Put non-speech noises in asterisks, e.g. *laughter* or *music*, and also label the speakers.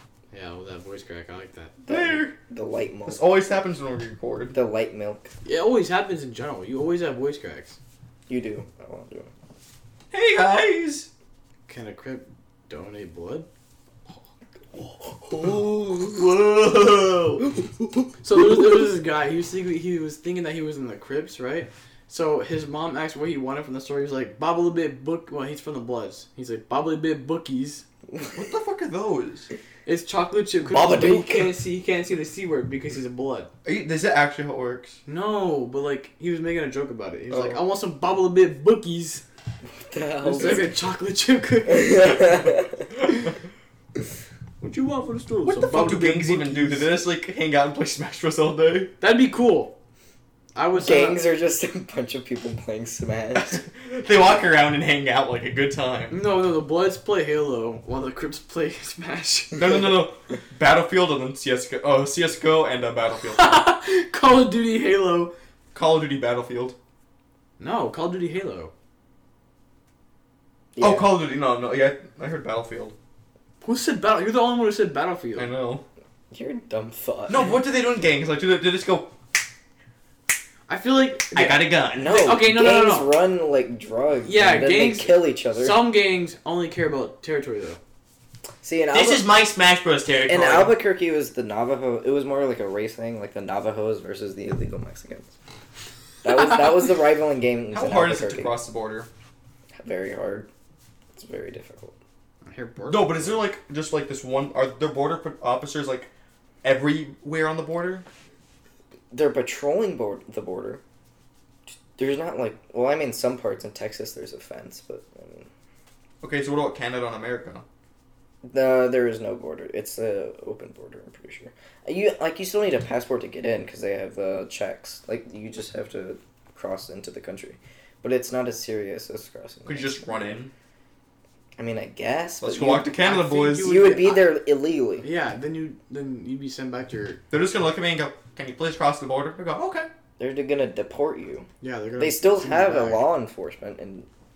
Speaker 1: Yeah, with that voice crack, I like that.
Speaker 2: There.
Speaker 3: the light milk.
Speaker 2: This always happens when we record.
Speaker 3: The light milk.
Speaker 1: It always happens in general. You always have voice cracks.
Speaker 3: You do. I won't do it.
Speaker 2: Hey guys.
Speaker 1: Can a crip donate *laughs* blood?
Speaker 2: Whoa.
Speaker 1: So there was, there was this guy. He was thinking, he was thinking that he was in the Crips, right? So his mom asked what he wanted from the store. He was like, "Bobble a bit book." Well, he's from the Bloods. He's like, "Bobble a bit bookies."
Speaker 2: What the fuck are those?
Speaker 1: It's chocolate chip cookies.
Speaker 3: Baba
Speaker 1: but he
Speaker 3: Duke.
Speaker 1: can't see. He can't see the c word because he's a blood.
Speaker 2: Are you, is it actually how it *laughs* works?
Speaker 1: No, but like he was making a joke about it. He was like,
Speaker 2: Oh.
Speaker 1: "I want some bobble a bit bookies."
Speaker 3: What *laughs* the hell?
Speaker 1: It's like a chocolate
Speaker 2: *laughs*
Speaker 1: chip cookie.
Speaker 3: is-
Speaker 1: what you want from the store?
Speaker 2: What
Speaker 1: Some
Speaker 2: the fuck
Speaker 1: Baba
Speaker 2: do
Speaker 1: Duke
Speaker 2: gangs even do? Do
Speaker 1: bookies.
Speaker 2: they just like hang out and play Smash Bros all day? *laughs*
Speaker 1: That'd be cool. I would say
Speaker 3: Gangs are just *laughs* a bunch of people playing
Speaker 2: *laughs* Oh,
Speaker 3: Smash.
Speaker 2: they walk around and hang out like a good time.
Speaker 1: No, no, the Bloods play Halo while the Crips play *laughs* Smash.
Speaker 2: *laughs* No, no, no, no. Battlefield and then CS:GO. Oh, CS:GO and uh, Battlefield. *laughs*
Speaker 1: Call of Duty Halo.
Speaker 2: Call of Duty Battlefield.
Speaker 1: No, Call of Duty Halo.
Speaker 3: Yeah.
Speaker 2: Oh, Call of Duty. No, no. Yeah, I heard Battlefield.
Speaker 1: Who said Battle? You're the only one who said Battlefield.
Speaker 2: I know.
Speaker 3: You're a dumb fuck.
Speaker 2: No, what do they do in gangs? Like, do they, do they just go?
Speaker 1: I feel like
Speaker 2: I got a gun.
Speaker 3: No.
Speaker 1: Okay, no, no, no,
Speaker 3: gangs
Speaker 1: no.
Speaker 3: run like drugs.
Speaker 1: Yeah,
Speaker 3: and then
Speaker 1: gangs-
Speaker 3: They kill each other.
Speaker 1: some gangs only care about territory though.
Speaker 3: See, in,
Speaker 2: This
Speaker 3: Albu-
Speaker 2: is my Smash Bros territory.
Speaker 3: in Albuquerque, it was the Navajo. It was more like a race thing, like the Navajos versus the illegal Mexicans. That was that
Speaker 2: *laughs*
Speaker 3: was the rivaling game.
Speaker 2: How
Speaker 3: in
Speaker 2: hard is it
Speaker 3: Albuquerque.
Speaker 2: to cross the border?
Speaker 3: Very hard. It's very difficult.
Speaker 1: I hear Border.
Speaker 2: No, but is there like just like this one? Are there border p- officers like everywhere on the border?
Speaker 3: They're patrolling board the border. There's not like well, I mean, some parts in Texas there's a fence, but I mean,
Speaker 2: Okay, so what about Canada and America?
Speaker 3: no, there is no border. It's a open border. I'm pretty sure. You like you still need a passport to get in because they have uh, checks. Like you just have to cross into the country, but it's not as serious as crossing.
Speaker 2: Could you just run in?
Speaker 3: I mean, I guess.
Speaker 2: Let's
Speaker 3: but
Speaker 2: go
Speaker 3: you-
Speaker 2: walk to
Speaker 1: I
Speaker 2: Canada,
Speaker 1: think
Speaker 2: boys.
Speaker 3: You would be there illegally.
Speaker 1: Yeah, then you then you'd be sent back to your.
Speaker 2: They're just gonna look at me and go, "Can you please cross the border?" I go, "Okay."
Speaker 3: They're gonna deport you.
Speaker 1: Yeah, they're gonna.
Speaker 3: They still
Speaker 1: send you
Speaker 3: have a
Speaker 1: back.
Speaker 3: law enforcement in